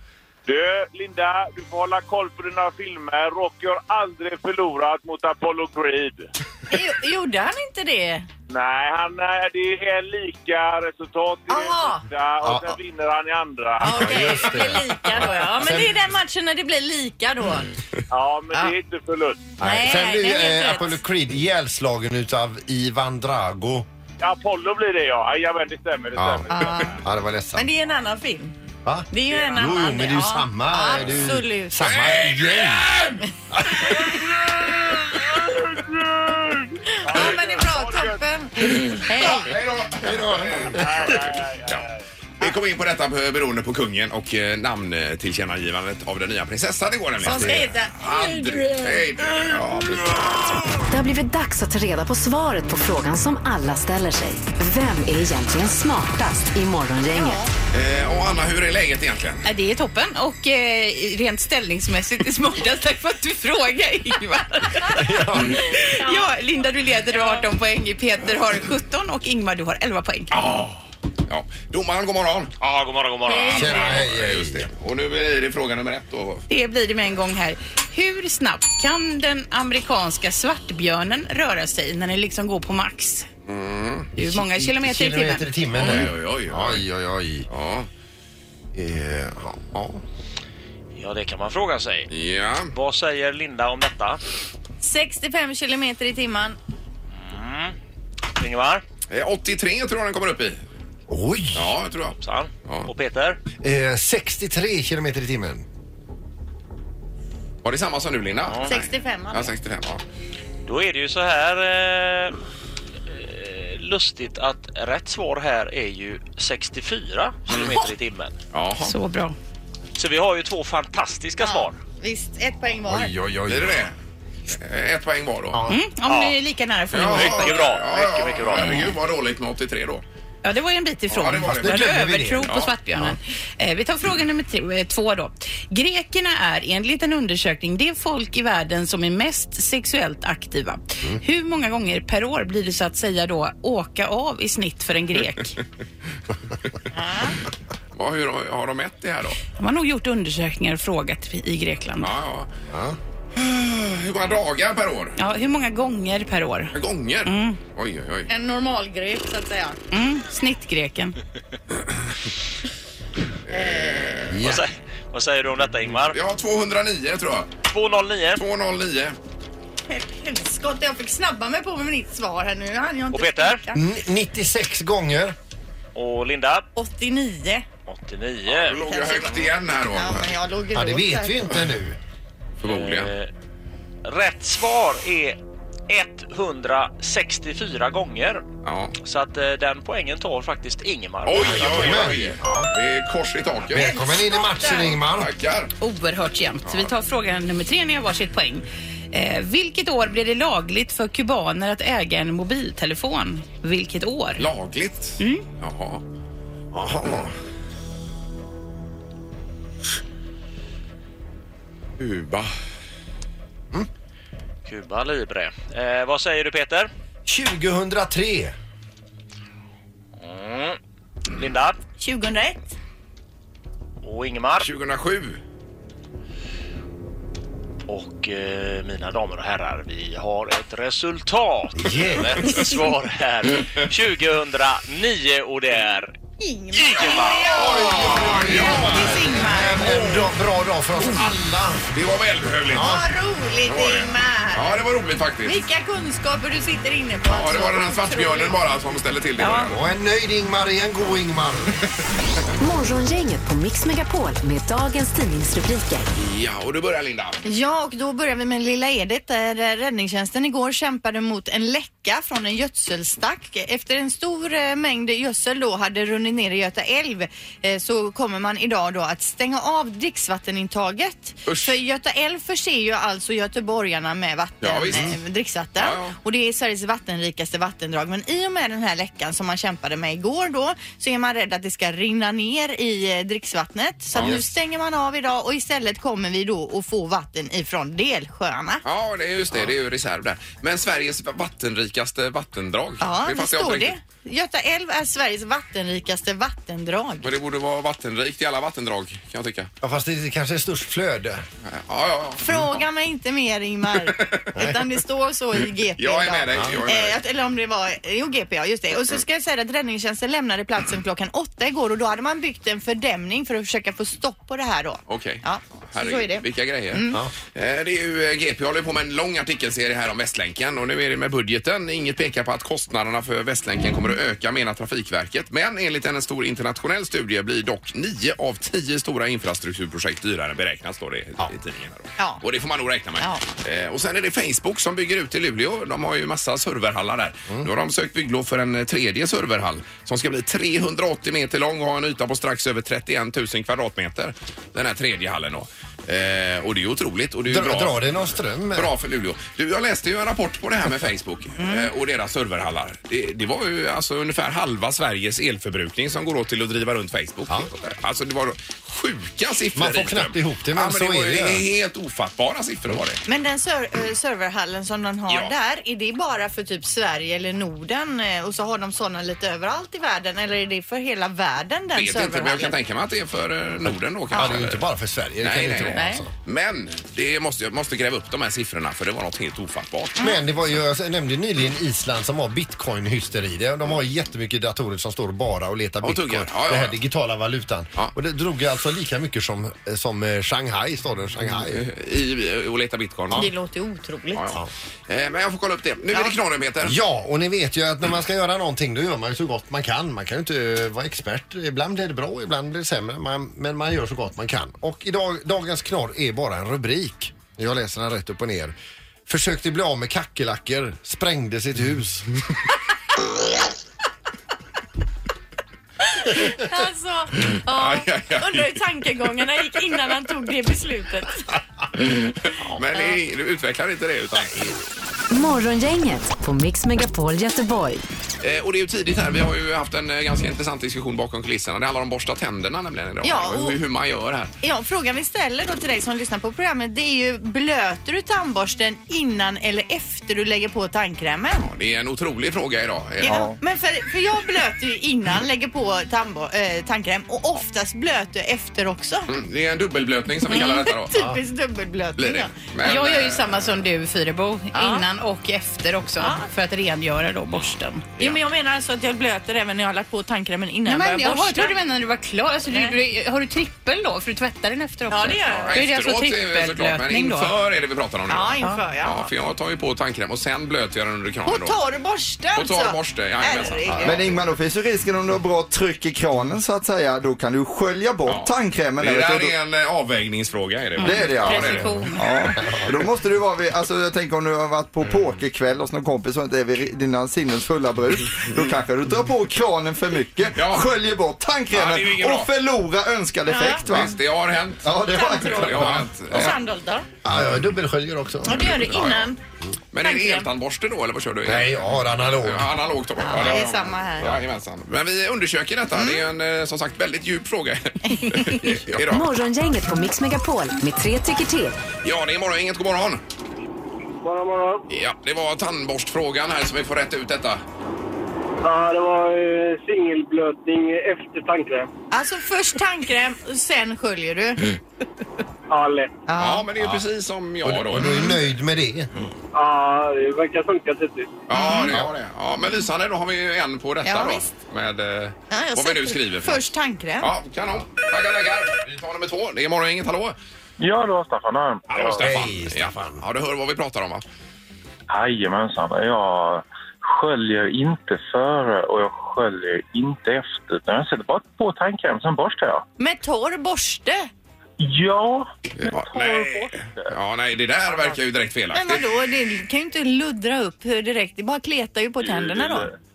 Du, Linda, du får hålla koll på dina filmer. Rocky har aldrig förlorat mot Apollo Creed. Jo- Gjorde han inte det? Nej, han, eh, det är lika resultat i Aha. det första och Ja. sen vinner han i andra. Ja, Okej, just det blir lika då ja. Men det är den matchen när det blir lika då. Ja, men det är inte förlust. Nej, Sen nej, det är blev helt eh, rätt. Apollo Creed ihjälslagen utav Ivan Drago. Apollo blir det ja. Jajamän, det stämmer. Det Ja. stämmer. Ja, det var Men ledsamt. det är en annan film. Va? Det är ju Jo, en annan. jo, men det är ju samma. det är ju Absolut. Samma gäng. Ja, men det är bra. Toppen. Hej. Hej då! Hej då! Ja. Vi kom in på detta beroende på kungen och eh, namntillkännagivandet av den nya prinsessan igår nämligen. Som ska heta Adrian. Adrian. Ja, precis. Det har blivit dags att ta reda på svaret på frågan som alla ställer sig. Vem är egentligen smartast i Morgongänget? Eh, Och Anna, hur är läget egentligen? Ja, Det är toppen och eh, rent ställningsmässigt är smartast. Tack för att du frågar Ingvar. Ja, Linda du leder, du har 18 poäng. Peter har 17 och Ingmar du har 11 poäng. Ja. Domaren, god morgon. Ja, god morgon, god morgon. Tjena, hej, Ja, hej. Just det. Och nu är det fråga nummer ett då. Det blir det med en gång här. Hur snabbt kan den amerikanska svartbjörnen röra sig när den liksom går på max? Det är ju många kilometer i Kilometer i timmen. timmen Oj, nu. oj, oj. oj. Oj, oj, oj. Ja. Eh, ja. Ja, det kan man fråga sig. ja. Vad säger Linda om detta? 65 kilometer i timmen. Ingvar? Eh, 83 tror jag den kommer upp i. Oj! Ja, det tror jag. San? Ja. Och Peter? Eh, 63 kilometer i timmen. Var det samma som nu, Linda? Nej. 65. Ja, 65. Ja. Då är det ju så här... Eh, eh, lustigt att rätt svar här är ju 64 kilometer i timmen. Jaha. Så bra. Så vi har ju två fantastiska svar. Visst, ett poäng var. Oj, oj, oj. Blir det det? Eh, Ett poäng var då. Ja. Om Ja. ni är lika nära får ni Ja, vara. mycket bra. Mycket, mycket bra. Herregud, vad dåligt med 83 då. Ja, det var ju en bit ifrån. Ja, det var det. Där Nu glömmer vi det. övertro Ja. på svartbjörnen. Eh, vi tar fråga nummer t- eh, två då. Grekerna är enligt en undersökning det folk i världen som är mest sexuellt aktiva. Mm. Hur många gånger per år blir det så att säga då åka av i snitt för en grek? Vad, hur har har de mätt det här då? De har nog gjort undersökningar och frågat i Grekland. Ja. Ja, ja. Hur många dagar per år? hur många gånger per år? Gånger? Mm. Oj, oj, oj. En normal grep så att säga. Mm, snittgreken. Vad, säger, vad säger du om detta Ingmar? Ja, 209 tror jag. 209. 209. Helskotta, jag fick snabba mig på med mitt svar här nu. Jag hann jag inte Och Peter? tänka. N- 96 gånger. Och Linda? 89. 89. Då låg jag högt igen här då. Ja, men jag låg Ja, det vet vi inte nu. Förmodligen. Eh, rätt svar är 164 gånger. Ja. Så att eh, den poängen tar faktiskt Ingemar. Oj, oj, oj. Det är kors i taket. Välkommen in i matchen Ingmar. Tackar. Oerhört jämnt. Vi tar fråga nummer tre, ni har varsitt poäng. Eh, vilket år blev det lagligt för kubaner att äga en mobiltelefon? Vilket år? Lagligt? Mm. Jaha. Jaha. Kuba. Cuba Libre. Eh, vad säger du Peter? 2003. Linda? 2001. Och Ingemar? 2007. Och eh, mina damer och herrar, vi har ett resultat. Yeah. Rätt svar här. 2009 och det är Ingemar. Grattis Ingmar! En dag- bra dag för oss alla. Det var välbehövligt. Ja. Vad roligt var det. Ingmar! det var roligt faktiskt. Vilka kunskaper du sitter inne på. Ja, det var den här svartbjörnen bara som ställde till det. Ja. Och en nöjd Ingmar är en god Ingmar. Morgongänget på Mix Megapol med dagens tidningsrubriker. ja, och du börjar Linda. Ja, och då börjar vi med Lilla Edet där räddningstjänsten igår kämpade mot en läcka från en gödselstack. Efter en stor eh, mängd gödsel då hade runnit ner i Göta älv eh, så kommer man idag då att stänga av dricksvattenintaget. Usch. För Göta älv förser ju alltså göteborgarna med vatten, Ja, visst. eh, dricksvatten. Ja, ja. Och det är Sveriges vattenrikaste vattendrag. Men i och med den här läckan som man kämpade med igår då så är man rädd att det ska rinna ner i eh, dricksvattnet. Så att Ja. nu stänger man av idag och istället kommer vi då att få vatten ifrån delsjöarna. Ja, det är just det. Det är ju reserv där. Men Sveriges vattenrikaste vattendrag. Ja, det fattar jag står inte det. riktigt. Göta älv är Sveriges vattenrikaste vattendrag. Men det borde vara vattenrikt i alla vattendrag kan jag tycka. Ja, fast det är kanske är störst flöde. Ja, ja, ja. Fråga mig inte mer Ingmar, utan det står så i GP. Jag är med idag. dig. Jag är med dig. Eh, att- eller om det var, jo GP ja, just det. Och så ska jag säga att räddningstjänsten lämnade platsen klockan åtta igår och då hade man byggt en fördämning för att försöka få stopp på det här då. Okej. Ja. Så är det. Vilka grejer. Mm. Eh, Det är ju eh, GP håller på med en lång artikelserie här om Västlänken och nu är det med budgeten. Inget pekar på att kostnaderna för Västlänken kommer att öka menar Trafikverket. Men enligt en stor internationell studie blir dock 9 av 10 stora infrastrukturprojekt dyrare än beräknat står det i i tidningen. här då. Och det får man nog räkna med. Eh, Och sen är det Facebook som bygger ut i Luleå. De har ju massa serverhallar där. Mm. Nu har de sökt bygglov för en eh, tredje serverhall som ska bli 380 meter lång och ha en yta på strax över 31 000 kvadratmeter. Den här tredje hallen då. Eh, och det är otroligt. Och det är ju Dra, bra. dra dig någon ström. Bra för Luleå. Du, jag läste ju en rapport på det här med Mm. Facebook eh, och deras serverhallar. Det, det var ju alltså ungefär halva Sveriges elförbrukning som går åt till att driva runt Facebook. Alltså det var sjuka siffror. Man får Rydström. knappt ihop det, men ja, men så det var är ju det. helt ofattbara siffror var det. Men den ser, eh, serverhallen som de har Ja. där, är det bara för typ Sverige eller Norden eh, och så har de sådana lite överallt i världen eller är det för hela världen den vet inte, men jag kan serverhallen? tänka mig att det är för eh, Norden då kanske. Ja, det är ju inte bara för Sverige. det kan nej, det inte nej, vara, nej. alltså. Men det måste, jag måste gräva upp de här siffrorna för det var något helt ofattbart. Men det var ju, jag nämnde nyligen Island som har bitcoin-hysteri. Det- De har jättemycket datorer som står bara och letar Och bitcoin. tuggar. Ja, ja, Den här ja. digitala valutan. Och det drog ju alltså lika mycket som, som eh, Shanghai, staden Mm, eh, Shanghai. I, och leta bitcoin. Det låter ju otroligt. Ja, ja. Eh, Men jag får kolla upp det. Nu är det knorren Peter. Ja, och ni vet ju att när man ska göra någonting då gör man ju så gott man kan. Man kan ju inte eh, vara expert. Ibland blir det bra, ibland blir det sämre. Man, men man gör så gott man kan. Och idag, dagens knorr är bara en rubrik. Jag läser den rätt upp och ner. Försökte bli av med kackerlackor, sprängde sitt hus. Alltså, ja, Aj, aj, aj. undrar hur tankegångarna gick innan han tog det beslutet. Men det, du utvecklar inte det utan... Morgongänget på Mix Megapol Göteborg. Eh, och det är ju tidigt här. Vi har ju haft en eh, ganska intressant diskussion bakom kulisserna. Det handlar om borsta tänderna nämligen idag. Ja, och... och- hur, hur man gör här. Ja, frågan vi ställer då till dig som lyssnar på programmet det är ju blöter du tandborsten innan eller efter du lägger på tandkrämen? Det är en otrolig fråga idag. Ja. Men för, för jag blöter ju innan, lägger på tandbo, eh, tandkräm och oftast blöter jag efter också. Mm, Det är en dubbelblötning som vi kallar detta då. Typiskt dubbelblötning. Blir det. Typ. ja. Men, jag gör ju eh, samma som du Fyrebo, innan och efter också för att rengöra då borsten. Jo, men jag menar alltså att jag blöter även när jag har lagt på tandkrämen innan Nej, men jag jag börjar har- borsta. trodde du menade när du var klar. Alltså, du, du, har du trippel då? För du tvättar den efter också? Ja, det gör jag. Då är det alltså Efteråt är det såklart, men trippelblötning då? inför är det vi pratar om nu. Ja, inför, ja. för jag tar ju på tandkräm och sen blöter jag den under kranen På då. torr borste På alltså. torr borste, jajamensan. Herregud. Men Ingmar, då finns ju risken om du har bra tryck i kranen så att säga, då kan du skölja bort tandkrämen. Det där, vet där du, och då- är en eh, avvägningsfråga. Är det, Det är det ja. det är det. ja. Då måste du vara vid, alltså jag tänker om du har varit Mm. på pokerkväll hos någon kompis och inte är vid dina sinnens fulla bruk. Då kanske du drar på kranen för mycket, sköljer bort Mm. Ja, tandkrämen det är ju inget och bra. förlorar önskad Ja. effekt va. Mm. Visst, det har hänt. Ja, det har hänt. Det har hänt. Och sanddoltar. Ja, jag dubbelsköljer också. Ja, det gör du innan. Men är det eltandborste då eller vad kör du? Nej, jag har analog. Ja, analog tar man. Ja, det är samma här. Mm. Jajamensan. Men vi undersöker detta. Det är en eh, som sagt väldigt djup fråga idag. Morgongänget på Mix Megapol med tre tycker till. Ja, det är morgon. Inget god morgon. Morgon, morgon. Ja, det var tandborstfrågan här som vi får rätta ut detta. Ja, det var eh, singelblötning efter tandkräm. Alltså först tandkräm, och sen sköljer Mm. du. Ja, lätt. Ja, men det är ju precis som jag då. Och du är nöjd med det? Ja, det verkar funka typ. tydligt. Ja, det har det. Ja, men lysande. Då har vi ju en på detta Ja, då. visst. Med eh, Ja, jag vad vi nu sätter skriver. För. Först tandkräm. Ja, kanon. Taggar, taggar. Vi tar nummer två. Det är morgon. Inget hallå. Ja, det var Staffan här. Hallå, Staffan. Staffan. Ja, du hör vad vi pratar om va? Jajamensan. Jag sköljer inte före och jag sköljer inte efter. Utan jag sätter bara på tandkräm, sen borstar jag. Med torr borste? Ja. Ja, nej. ja, nej, det där verkar ju direkt Men felaktigt. vadå, det kan ju inte luddra upp direkt. Det bara kletar ju på tänderna då. Mm.